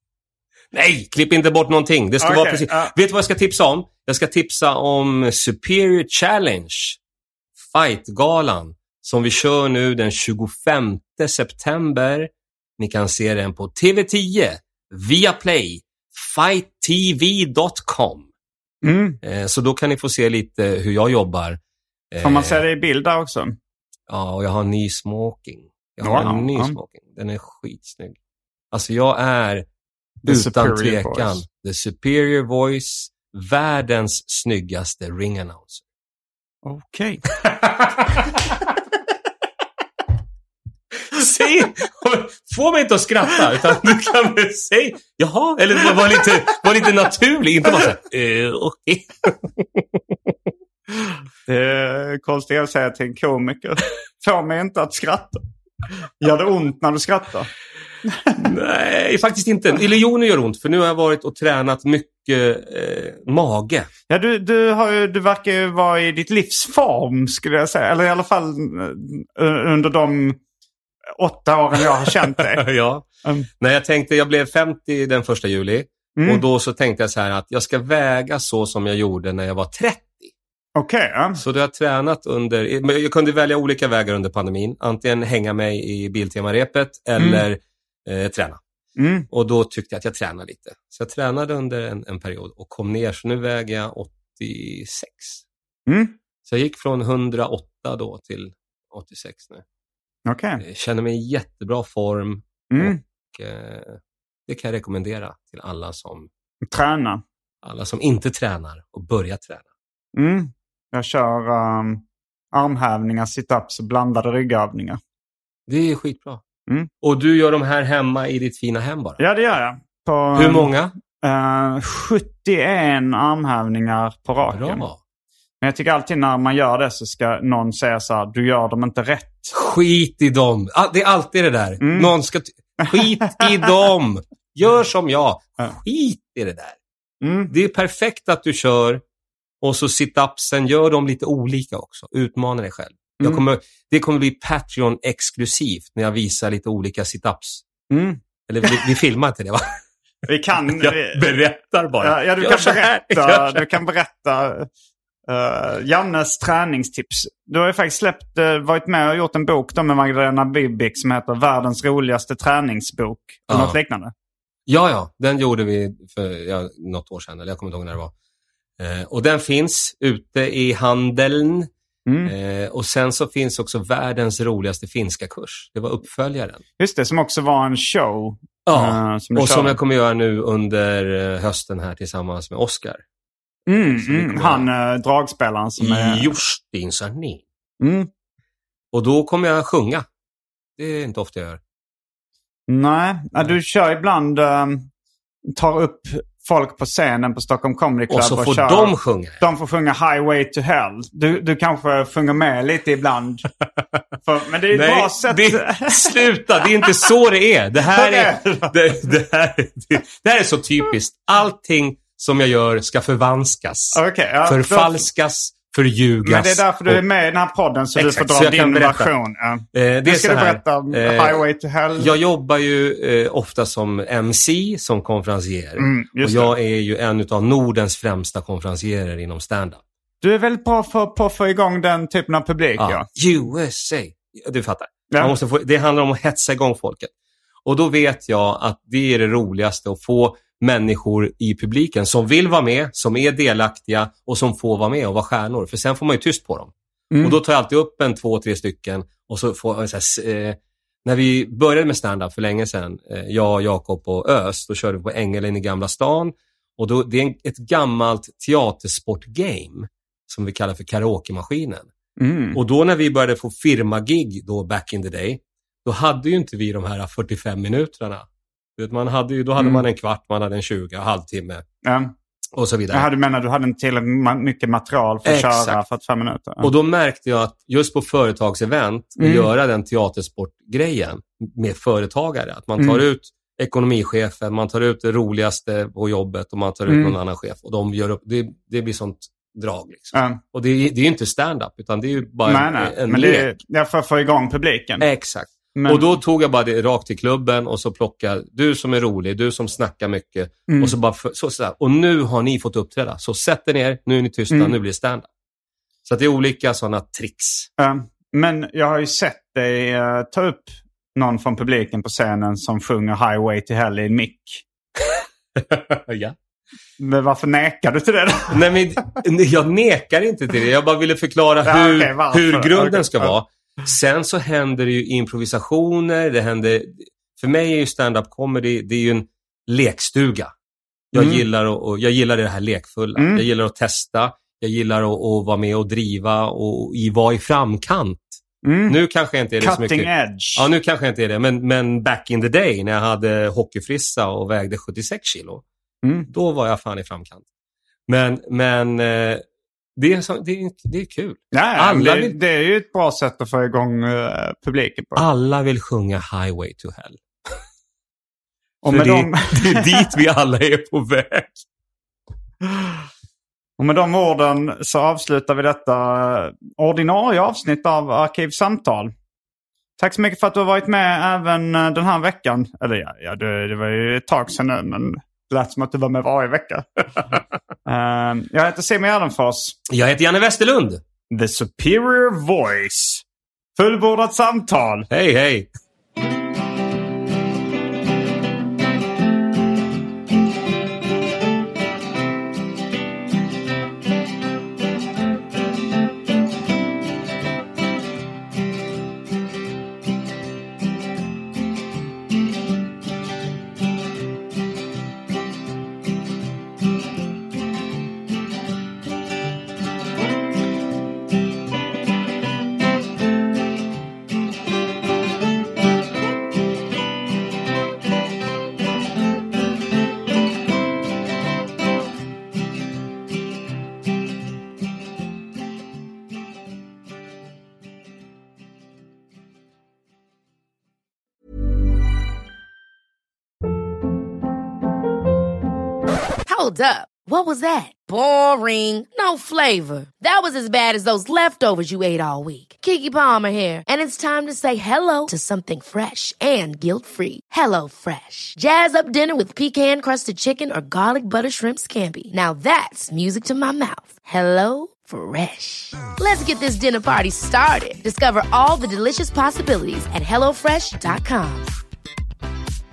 Nej, klipp inte bort någonting. Det ska Okej, vara precis. ja. Vet du vad jag ska tipsa om? Jag ska tipsa om Superior Challenge, Fight-galan, som vi kör nu den 25 september. Ni kan se den på TV10, via Play, fighttv.com. Mm. Eh, Så då kan ni få se lite hur jag jobbar. Eh, Får man se det i bild där också? Ja, och jag har en ny smoking. Jag har Wow. en ny Ja. smoking. Den är skitsnygg. Alltså jag är The utan superior tvekan voice. the superior voice, världens snyggaste ring announcer. Okej. Säg, få mig inte att skratta, utan du kan väl säga, jaha, eller var- var lite, var lite naturlig, inte bara så här, eh, okej. Det Eh, är konstigt att säga till en komiker. Få mig inte att skratta. Gör det ont när du skrattar? Nej, faktiskt inte. Illusioner gör ont, för nu har jag varit och tränat mycket eh, mage. Ja, du, du, har ju, du verkar ju vara i ditt livs form skulle jag säga. Eller i alla fall eh, under de åtta åren jag har känt dig. ja. Mm. Nej, jag tänkte, jag blev 50 den första juli. Mm. Och då så tänkte jag så här att jag ska väga så som jag gjorde när jag var 30. Okej, ja. Så då har jag tränat under, men jag kunde välja olika vägar under pandemin. Antingen hänga mig i Biltemarepet eller eh, träna. Mm. Och då tyckte jag att jag tränade lite. Så jag tränade under en, en period och kom ner. Så nu väger jag 86. Mm. Så jag gick från 108 då till 86 nu. Okej. Jag känner mig i jättebra form. Mm. Och, eh, det kan jag rekommendera till alla som, Träna. alla som inte tränar och börjar träna. Mm. Jag kör um, armhävningar, situps och blandade ryggövningar. Det är skitbra. Mm. Och du gör de här hemma i ditt fina hem bara? Ja, det gör jag. På, Hur många? eh, 71 armhävningar på raken. Bra. Men jag tycker alltid när man gör det så ska någon säga så här, du gör dem inte rätt. Skit i dem. Ah, Det är alltid det där. Mm. Någon ska... ty- Skit i dem. Gör som jag. Ja. Skit i det där. Mm. Det är perfekt att du kör och så sit-upsen, gör dem lite olika också. Utmana dig själv. Jag Mm. kommer, det kommer bli Patreon-exklusivt när jag visar lite olika sit-ups. Mm. Eller vi, vi filmar inte det va? Vi kan... Jag vi- berättar bara. Ja, ja, du, Gör kan så här, berätta, gör så här. du kan berätta eh, Jannes träningstips. Du har ju faktiskt släppt, eh, varit med och gjort en bok då med Magdalena Bibic som heter Världens roligaste träningsbok. Eller Ja. något liknande. Ja, ja. Den gjorde vi för ja, något år sedan, eller jag kommer inte ihåg när det var. Eh, och den finns ute i handeln. Mm. Eh, och sen så finns också världens roligaste finska kurs. Det var uppföljaren. Just det, som också var en show. Ja, eh, som du och som körde. jag kommer göra nu under eh, hösten här tillsammans med Oskar. mm, som vi mm, kommer- han eh, dragspelaren som är... Justin Sarnin. Mm, Och då kommer jag sjunga. Det är inte ofta jag gör. nej, ja, du kör ibland, eh, tar upp folk på scenen på Stockholm Comedy Club Och så får kör... de sjunga. De får sjunga Highway to Hell. Du, du kanske sjunger med lite ibland. För, men det är ett bra sätt. det, sluta! Det är inte så det är. Det här är, det, det här, det, det här är så typiskt. Allting som jag gör ska förvanskas, Okej, ja, då- förfalskas, förljugas. Men det är därför du och- är med i den här podden så Exakt, du så får dra jag kan din berätta. version. Ja. Eh, det Nu är ska så du här. berätta om Eh, Highway to Hell. Jag jobbar ju eh, ofta som MC, som konferencier. Mm, och just jag är ju en av Nordens främsta konferencierer inom stand-up. Du är väldigt bra för, på att få igång den typen av publik. Ja. Ja. USA. Ja, Du fattar. Ja. Man måste få, det handlar om att hetsa igång folket. Och då vet jag att det är det roligaste att få människor i publiken som vill vara med, som är delaktiga och som får vara med och vara stjärnor. För sen får man ju tyst på dem. Mm. Och då tar jag alltid upp en, två, tre stycken och så får jag så här, eh, när vi började med stand-up för länge sedan, eh, jag, Jakob och Ös, då körde vi på Ängelen i Gamla stan. Och då, det är en, ett gammalt teatersportgame som vi kallar för karaokemaskinen. Mm. Och då när vi började få firmagig då back in the day, då hade ju inte vi de här 45 minuterna. Du vet, Man hade ju, då hade Mm. man en kvart, man hade en 20, halvtimme. Ja. och så vidare. Jaha, du menar du hade inte tillräckligt ma- mycket material för att Exakt. köra 45 minuter? Och då märkte jag att just på företagsevent, att Mm. göra den teatersportgrejen med företagare. Att man tar Mm. ut ekonomichefen, man tar ut det roligaste på jobbet och man tar ut Mm. någon annan chef. Och de gör upp, det, det blir sånt drag. Liksom. Ja. Och det, är- det är ju inte stand-up, utan det är ju bara Nej, en, nej. en Men lek. Eh. det är ja, för att få igång publiken. Exakt. Men, Och då tog jag bara det rakt till klubben och så plockade, du som är rolig, du som snackar mycket. Mm. Och så bara, för, så, sådär. Och nu har ni fått uppträda. Så sätt er ner, nu är ni tysta, Mm. nu blir det stand-up. Så att det är olika sådana tricks. ja. Eh, men jag har ju sett dig eh, ta upp någon från publiken på scenen som sjunger Highway to Hell i en mick. ja. Men varför nekar du till det då? Nej, men jag nekar inte till det. Jag bara ville förklara Ja, hur, okej, varför? hur grunden Okej, ska ja. vara. Sen så händer det ju improvisationer. Det händer, för mig är ju stand-up comedy, det är ju en lekstuga. Jag, Mm. gillar, att, och, jag gillar det här lekfulla. Mm. Jag gillar att testa. Jag gillar att, att vara med och driva och, och i- vara i framkant. Mm. Nu kanske jag inte är det så Cutting mycket. edge. Ja, nu kanske jag inte är det, men, men back in the day när jag hade hockeyfrissa och vägde 76 kilo, Mm. då var jag fan i framkant. Men, men eh, det, är så, det, är, det är kul. Nej, Alla det, vill- det är ju ett bra sätt att få igång eh, publiken på. Alla vill sjunga Highway to Hell. och, För med det, de, det är dit vi alla är på väg. och med de orden så avslutar vi detta ordinarie avsnitt av Arkivsamtal. Tack så mycket för att du har varit med även eh, den här veckan. Eller ja, ja det, det var ju ett tag sedan nu, men det lät som att du var med varje vecka. Eh, jag heter Simon Gärdenfors. Jag heter Janne Westerlund. The Superior Voice. Fullbordat samtal. Hej, hej. Hold up. What was that? Boring. No flavor. That was as bad as those leftovers you ate all week. Kiki Palmer here, and it's time to say hello to something fresh and guilt-free. Hello Fresh. Jazz up dinner with pecan-crusted chicken or garlic butter shrimp scampi. Now that's music to my mouth. Hello Fresh. Let's get this dinner party started. Discover all the delicious possibilities at hellofresh.com.